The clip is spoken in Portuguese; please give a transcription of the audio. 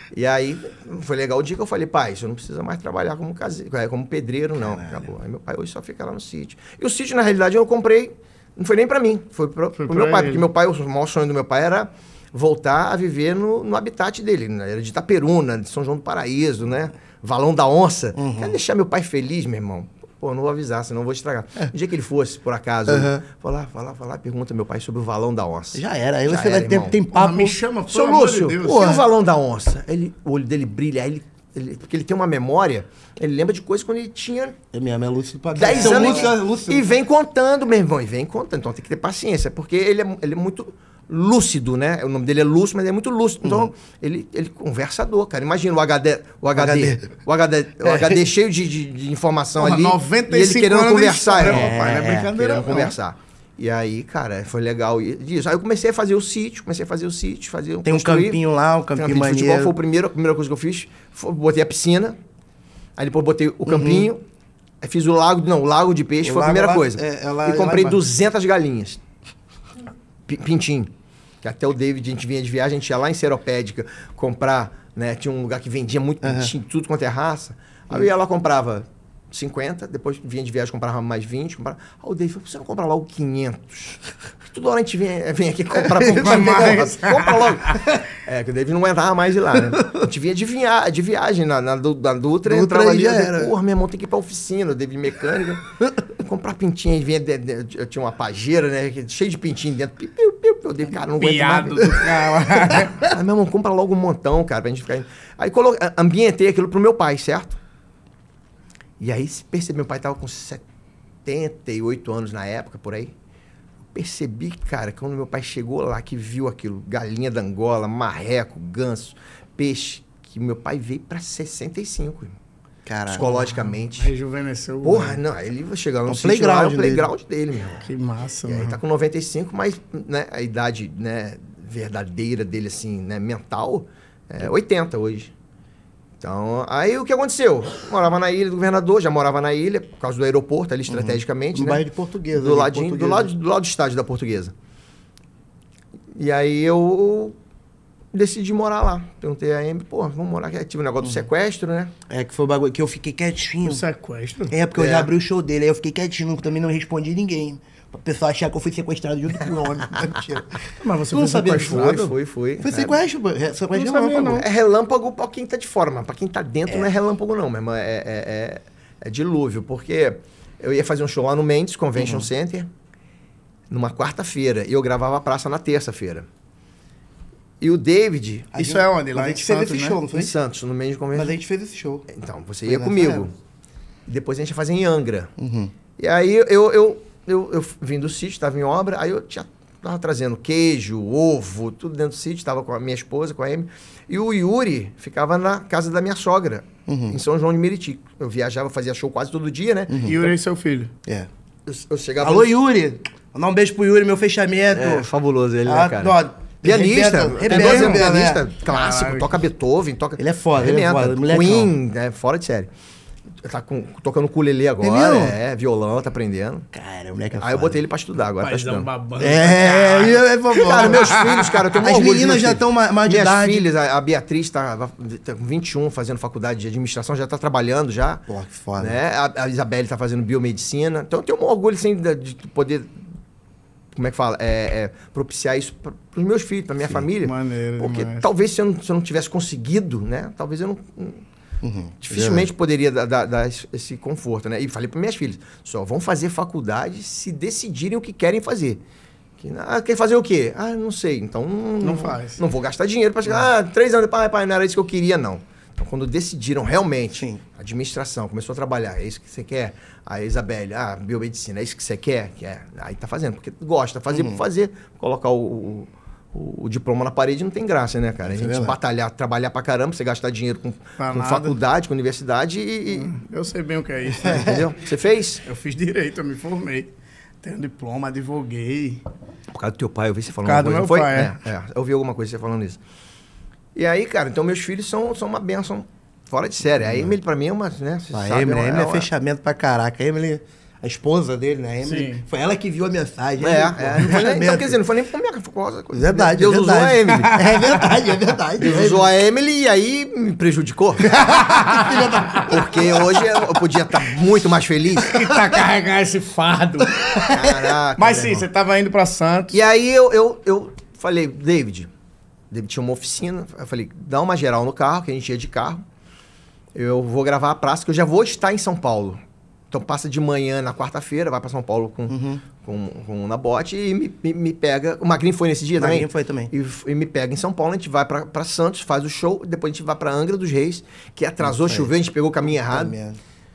E aí, foi legal o dia que eu falei, pai, você não precisa mais trabalhar como, case... é, como pedreiro, não. Acabou. Aí meu pai hoje só fica lá no sítio. E o sítio, na realidade, eu comprei, não foi nem pra mim, foi pro, Foi pro pra meu pai. ele. Porque meu pai, o maior sonho do meu pai era voltar a viver no, no habitat dele. né? Era de Itaperuna, de São João do Paraíso, né? Valão da Onça. Uhum. Quer deixar meu pai feliz, meu irmão? Pô, não vou avisar, senão eu vou estragar. O dia que ele fosse, por acaso, vai lá, vai lá, pergunta meu pai sobre o Valão da Onça. Já era. Aí você vai ter tem papo. me chama, pelo Seu Lúcio, de o valão da onça? Ele, o olho dele brilha, aí ele, ele- porque ele tem uma memória, ele lembra de coisas quando ele tinha É mesmo, é Lúcio pra 10 Seu anos. É. E vem contando, meu irmão, e vem contando. Então tem que ter paciência, porque ele é, ele é muito lúcido, né? O nome dele é Lúcio, mas ele é muito lúcido. Então, Uhum. ele, ele conversador, cara. Imagina o HD, o HD, HD. o HD, o HD cheio de, de, de informação Porra, ali. 95 e ele querendo conversar, história, irmão. papai, não é brincadeira, querendo não. conversar. E aí, cara, foi legal disso. Aí eu comecei a fazer o sítio, comecei a fazer o sítio, fazer Tem um construir. campinho lá, um campinho campinho de futebol, foi a primeira, a primeira coisa que eu fiz. Foi, botei a piscina, aí depois botei o campinho, aí fiz o lago, não, o lago de peixe O foi a primeira lá- coisa. é- é e é comprei embaixo. 200 galinhas. Pi- Pintinho. Que até o David, a gente vinha de viagem, a gente ia lá em Seropédica comprar, né? Tinha um lugar que vendia muito pintinho, tudo quanto é raça. Aí eu ia lá, comprava 50, depois vinha de viagem, comprava mais 20. Comprava... Aí o David falou, você não compra logo 500? Toda hora a gente vem, vem aqui comprar, comprar mais. Compra logo. É, que o David não aguentava mais ir lá, né? A gente vinha de, via de viagem na, na, na Dutra, Dutra entrava aí ali, era. porra, meu irmão tem que ir pra oficina, o David mecânica. comprar pintinho, aí vinha, de- de- eu tinha uma pajeira, né, cheio de pintinho dentro. Piu, piu, piu. Eu David, cara, não aguento Piado mais. do cara. Ah, meu irmão, compra logo um montão, cara, pra gente ficar... Aí colo... ambientei aquilo pro meu pai, certo? E aí se percebi, meu pai tava com 78 anos na época, por aí. Percebi, cara, que quando meu pai chegou lá, que viu aquilo, galinha da Angola, marreco, ganso, peixe, que meu pai veio pra 65, irmão. Caralho. Psicologicamente. Rejuvenesceu. Porra, não, ele vai chegar no É sítio lá, é o playground playground dele, meu irmão. Que massa, E aí mano. tá com 95, mas né, a idade né, verdadeira dele, assim, né, mental, é 80 hoje. Então, aí o que aconteceu? Morava na ilha do governador, já morava na ilha, por causa do aeroporto ali, estrategicamente, No né? bairro de Portuguesa. do ladinho, do Portuguesa. lado, do lado do estádio da portuguesa. E aí eu decidi morar lá. Perguntei a Amy, pô, vamos morar aqui. Tive o negócio do sequestro, né? É que foi o bagulho que eu fiquei quietinho. O sequestro. É, porque eu É. já abri o show dele, aí eu fiquei quietinho, também não respondi ninguém. Pra pessoa achar que eu fui sequestrado junto com o homem. Mentira. Mas você não foi sabia sequestrado? Foi, foi, foi. Foi É, sequestro. É, Sequestro Não relâmpago. não. É relâmpago pra quem tá de fora, mas pra quem tá dentro não é relâmpago, não, meu irmão. É, é, é- é dilúvio, porque eu ia fazer um show lá no Mendes Convention Uhum. Center numa quarta-feira e eu gravava a praça na terça-feira. E o David, A Isso gente- é onde? Lá Mas a em gente fez Santos, esse né? show, não foi? em Santos, no Mendes Convention Mas a gente fez esse show. Então, você Foi ia comigo. época. Depois a gente ia fazer em Angra. Uhum. E aí eu, eu, eu, eu vim do sítio, estava em obra, aí eu tinha, tava trazendo queijo, ovo, tudo dentro do sítio, estava com a minha esposa, com a Amy. E o Yuri ficava na casa da minha sogra, Uhum. em São João de Meriti. Eu viajava, fazia show quase todo dia, né? Yuri e seu filho. É. Eu, eu chegava. Alô, Yuri! Mandar um beijo pro Yuri, meu fechamento. É, fabuloso ele, Ah, né, cara? ó, Pianista, rebenta, dois anos, né? pianista clássico, Caralho. toca Beethoven, toca. Ele é foda, ele é foda. Queen, é fora de série. Tá com, tocando ukulele agora, mesmo? é, violão, tá aprendendo. Cara, o moleque é Aí eu foda. botei ele pra estudar, agora tá estudando. babando. É, e é, por favor. Cara, meus filhos, cara, eu tenho As meninas já estão mais, mais de Minhas idade. filhas, a, a Beatriz tá, tá com 21, fazendo faculdade de administração, já tá trabalhando já. Pô, que foda. Né? A, a Isabelle tá fazendo biomedicina. Então eu tenho um orgulho, assim, de, de poder como é que fala? É, é, propiciar isso para os meus filhos, para minha família. maneiro Porque demais. talvez se eu, não, se eu não tivesse conseguido, né? Talvez eu não. Uhum. Dificilmente poderia dar, dar- dar esse- conforto, né? E falei para minhas filhas: só vão fazer faculdade se decidirem o que querem fazer. Que, ah, quer fazer o quê? Ah, não sei. Então não, faz. Não vou gastar dinheiro para chegar. Ah, três anos depois, pai, pai, não era isso que eu queria, não. Então, quando decidiram realmente, Sim. administração, começou a trabalhar, é isso que você quer? A Isabelle, ah, biomedicina, é isso que você quer? Quer. Aí tá fazendo, porque gosta, fazer Uhum. por fazer. Colocar o, o, o diploma na parede não tem graça, né, cara? A gente verdade. batalhar, trabalhar pra caramba, você gastar dinheiro com, com faculdade, com universidade e. e- Eu sei bem o que é isso. entendeu? Você fez? Eu fiz direito, eu me formei. Tenho diploma, advoguei. Por causa do teu pai, eu vi você falando Por causa do meu não foi? É, é, eu vi alguma coisa você falando isso. E aí, cara, então meus filhos são, são uma bênção fora de série. A Emily, pra mim, é uma. Né, A sabe, Emily, uma- Emily é uma- fechamento pra caraca. A Emily, a esposa dele, né? A Emily, Sim. foi ela que viu a mensagem. É, é, não foi nem, então, quer dizer, não foi nem por minha coisa. Verdade, Deus é usou a Emily. É verdade, é verdade. Deus usou a Emily e aí me prejudicou. Porque hoje eu podia estar muito mais feliz. Que tá carregando esse fardo. Caraca. Mas sim, irmão. você tava indo pra Santos. E aí eu, eu, eu falei, David, David tinha uma oficina, eu falei, dá uma geral no carro, que a gente ia de carro. Eu vou gravar a praça, que eu já vou estar em São Paulo. Então passa de manhã na quarta-feira, vai para São Paulo com, com, com o Nabote e me, me, me pega. O Magrinho foi nesse dia Magrinho também? foi também. E, e me pega em São Paulo, a gente vai para Santos, faz o show, depois a gente vai para Angra dos Reis, que atrasou, choveu, a gente pegou o caminho errado.